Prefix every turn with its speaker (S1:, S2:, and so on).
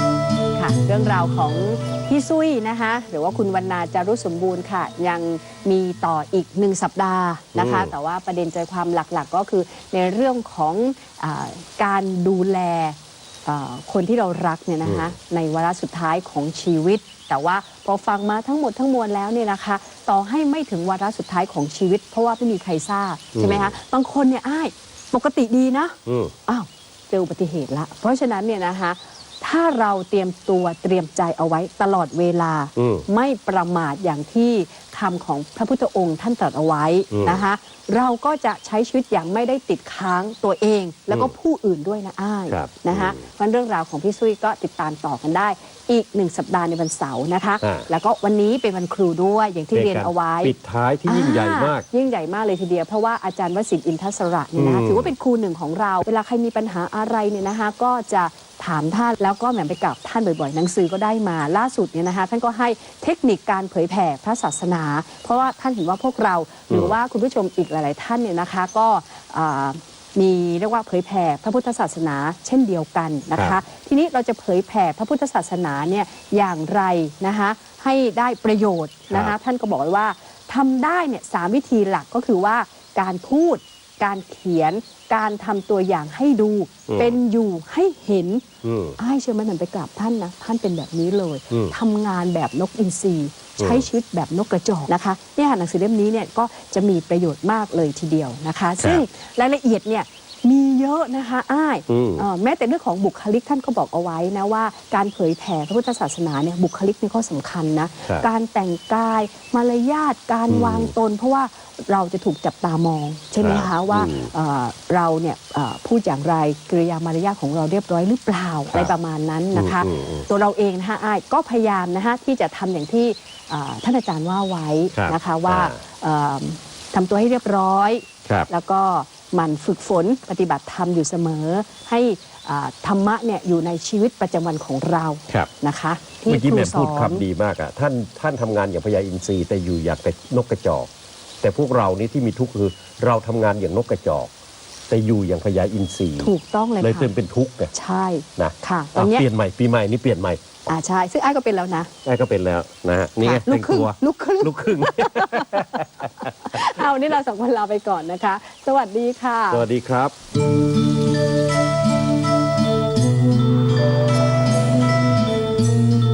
S1: เรื่องราวของพี่ซุยนะคะ หรือว่าคุณวรรณาจารุสมบูรณ์ค่ะ ยังมีต่ออีกหนึ่งสัปดาห์นะคะ
S2: อืม
S1: แต่ว่าประเด็นใจความหลักๆ ก็คือในเรื่องของอาการดูแลเอ่อคนที่เรารักเนี่ยนะคะในวาระสุดท้ายของชีวิต แต่ว่าพอฟังมาทั้งหมดทั้งมวลแล้วเนี่ยนะคะ ต่อให้ไม่ถึงวาระสุดท้ายของชีวิต เพราะว่าไม่มีใครทราบใช่ไหมคะบางคนเนี่ยอ้ายปกติดีนะ
S2: อืม
S1: อ้าวเจออุบัติเหตุละเพราะฉะนั้นเนี่ยนะคะ ถ้าเราเตรียมตัวเตรียมใจเอาไว้ตลอดเวลา
S2: อืม
S1: ไม่ประมาทอย่างที่คำของพระพุทธองค์ท่านตรัสเอาไว้
S2: อืม
S1: นะคะ เราก็จะใช้ชีวิตอย่างไม่ได้ติดค้างตัวเอง แล้วก็
S2: อืม
S1: ผู้อื่นด้วยนะอ้าย
S2: ครับ
S1: นะคะ
S2: อืม
S1: วันเรื่องราวของพี่ซุยก็ติดตามต่อกันได้ อีกหนึ่งสัปดาห์ในวันเสาร์นะคะ
S2: อ่า
S1: แล้วก็วันนี้เป็นวันครูด้วยอย่างที่เรียนเอาไว้
S2: ปิดท้ายที่ยิ่งใหญ่มาก
S1: อ่ยิ่งใหญ่มากเลยทีเดียว เพราะว่าอาจารย์วสินทร์อินทศระเนี่ยนะคะ
S2: อืม
S1: ถือว่าเป็นครูหนึ่งของเรา เวลาใครมีปัญหาอะไรเนี่ยนะคะก็จะ ถามท่านแล้วก็แหมไปกราบท่านบ่อยๆ หนังสือก็ได้มาล่าสุดเนี่ยนะคะ ท่านก็ให้เทคนิคการเผยแผ่พระศาสนา เพราะว่าท่านเห็นว่าพวกเราหรือว่าคุณผู้ชมอีกหลาย ๆ ท่านเนี่ยนะคะก็อ่ามีเรียกว่าเผยแผ่พระพุทธศาสนาเช่นเดียวกันนะ
S2: ครั
S1: คะ
S2: บ
S1: ทีนี้เราจะเผยแผ่พระพุทธศาสนาเนี่ยอย่างไรนะคะให้ได้ประโยชน์นะ
S2: ครั
S1: คะ
S2: บ
S1: ท่านก็บอกไว้ว่าทำได้เนี่ยสามวิธีหลักก็คือว่าการพูด การเขียน การทำตัวอย่างให้ดู
S2: อืม
S1: เป็นอยู่ให้เห็น
S2: อืม
S1: อ้ายเชื่อมันไปกราบท่านนะ ท่านเป็นแบบนี้เลย
S2: อืม
S1: ทำงานแบบนกอินทรีใช้ชีวิตแบบนกกระจอกนะคะเนี่ยค่ะหนังสือเล่มนี้เนี่ยก็จะมีประโยชน์มากเลยทีเดียวนะคะ ซึ่งรายละเอียดเนี่ย มีเยอะนะคะอ้าย
S2: อืม
S1: เอ่อแม้แต่เรื่องของบุคลิกท่านก็บอกเอาไว้นะว่าการเผยแผ่พระพุทธศาสนาเนี่ยบุคลิกนี่ก็สำคัญนะ
S2: ครับ
S1: การแต่งกายมารยาทการ
S2: อืม
S1: วางตน เพราะว่าเราจะถูกจับตามอง ใช่ไหม
S2: ครั
S1: คะ
S2: บ
S1: ว่า
S2: อืม
S1: เอ่อเราเนี่ยเอ่อพูดอย่างไรกริยามารยาทของเราเรียบร้อยหรือเปล่า
S2: ครับ
S1: อะไรประมาณนั้นนะคะ
S2: อืมอืมอืม
S1: ตัวเราเองนะคะอ้ายก็พยายามนะคะที่จะทำอย่างที่เอ่อท่านอาจารย์ว่าไว้
S2: ครับ
S1: นะคะว่า
S2: อ่า
S1: เอ่อทำตัวให้เรียบร้อย
S2: ครับ
S1: แล้วก็ หมันฝึกฝนปฏิบัติธรรมอยู่เสมอ ให้อ่าธรรมะเนี่ยอยู่ในชีวิตประจำวันของเรา
S2: ครับ
S1: นะคะที่
S2: เมื่อกี้
S1: ครู
S2: แม่
S1: ส
S2: พู
S1: อ
S2: ด
S1: น
S2: คำดีมากอะท่านท่านทำงานอย่างพญาอินทรีแต่อยู่อยากเป็นนกกระจอก แต่พวกเรานี่ที่มีทุกข์คือเราทำงานอย่างนกกระจอกแต่อยู่อย่างพญาอินทรี
S1: ถูกต้องเลย
S2: เลย
S1: ค่ะ
S2: เต็มเป็นทุกข์ไง
S1: ใช่
S2: นะ
S1: ค่ะตอ
S2: อะ
S1: นเนี้ย
S2: เปลี่ยนใหม่ปีใหม่นี่เปลี่ยนใหม่
S1: อ่าใช่ ซึ่งไอ้ายก็เป็นแล้วนะ
S2: ไอ้ก็เป็นแล้วนะฮะนี่ไง
S1: ค่ะลู
S2: แต่
S1: ก
S2: ง
S1: ครึ่ง
S2: ตัว
S1: ลูกครึ่ง
S2: ลูกครึ่ง
S1: เอาวันนี้เราสองคนลาไปก่อนนะคะ สวัสดีค่ะ
S2: สวัสดีครับ